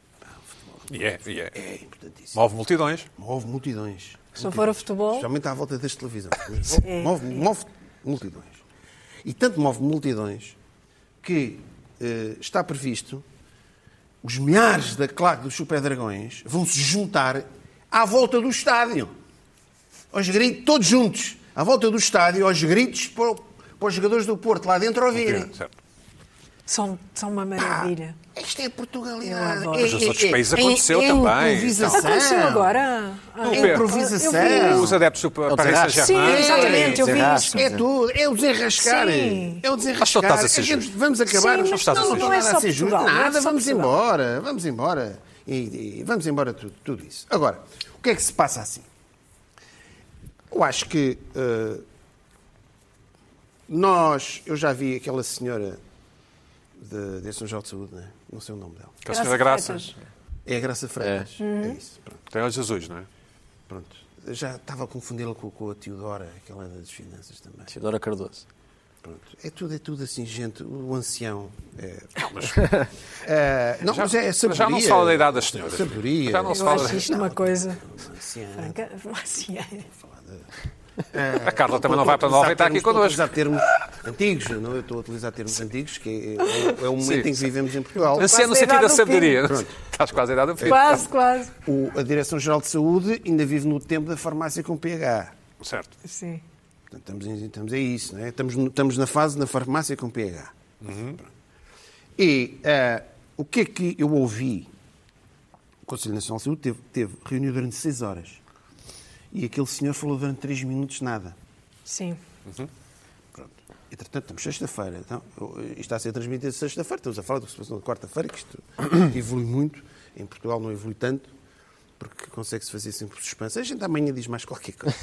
E é, e é. É importantíssimo. Move multidões. Move multidões. Se não for o futebol, Especialmente à volta das televisões. Move, move multidões. E tanto move multidões que eh, está previsto os milhares da claque dos Superdragões vão se juntar à volta do estádio. Aos gritos, todos juntos, à volta do estádio, aos gritos para, o- para os jogadores do Porto lá dentro ouvirem. Certo. são, são uma maravilha. Isto é Eu Portugalidade. adoro. É- Mas nos é- outros é- países é- aconteceu é também. improvisação. Aconteceu agora. É Pedro, improvisação. eu vi Os adeptos do Paris desarraste. Sim, Saint-Germain. exatamente, eu vi Desenrasca. isso. Ah, É tudo, é o desenrascar. É Sim. o Acho que não desenrascar. estás a A ser gente, justo. vamos acabar, Sim, mas mas não, não, não é é nada a só ser justo. Portugal, não é Nada, só vamos Portugal. embora, vamos embora. E, e vamos embora tudo, tudo isso. Agora, o que é que se passa assim? Eu acho que eh, nós, eu já vi aquela senhora de, de São João de Saúde, não, é? não sei o nome dela. Que a senhora Graça. Graças. É a Graça Freitas. É, isso, pronto. Tem o Jesus, não é? pronto. Já estava a confundi-la com, com a Teodora, aquela das finanças também. Teodora Cardoso. Pronto. É tudo, é tudo assim, gente. O ancião. É... Não, mas... é, não, mas é sabedoria. já não se fala da idade das senhoras. Sabedoria. Já não se Eu fala acho da- isto uma coisa. Anciã. Franca, assim, é. A Carla também Estou não vai para a utilizar Nova e está aqui termos- connosco. Estou a utilizar termos antigos, não? Eu estou a utilizar termos antigos, que é, é, o momento Sim. em que vivemos em Portugal. Anciã no Quase a sentido idade da do sabedoria. filho. Estás quase a um idade do filho. Quase, quase. O- a Direção-Geral de Saúde ainda vive no tempo da farmácia com PH. Certo. Sim. Portanto, Estamos, em- estamos a isso, não é? Estamos, no- estamos na fase da farmácia com PH. Pronto. E ah, o que é que eu ouvi? O Conselho Nacional de Saúde teve, teve reuniu durante seis horas. E aquele senhor falou durante três minutos nada. Sim. Pronto. Entretanto, estamos sexta-feira. Então, isto está a ser transmitido sexta-feira. Estamos a falar do que se passou na quarta-feira, que isto evolui muito. Em Portugal não evolui tanto, porque consegue-se fazer sempre por suspense. A gente amanhã diz mais qualquer coisa.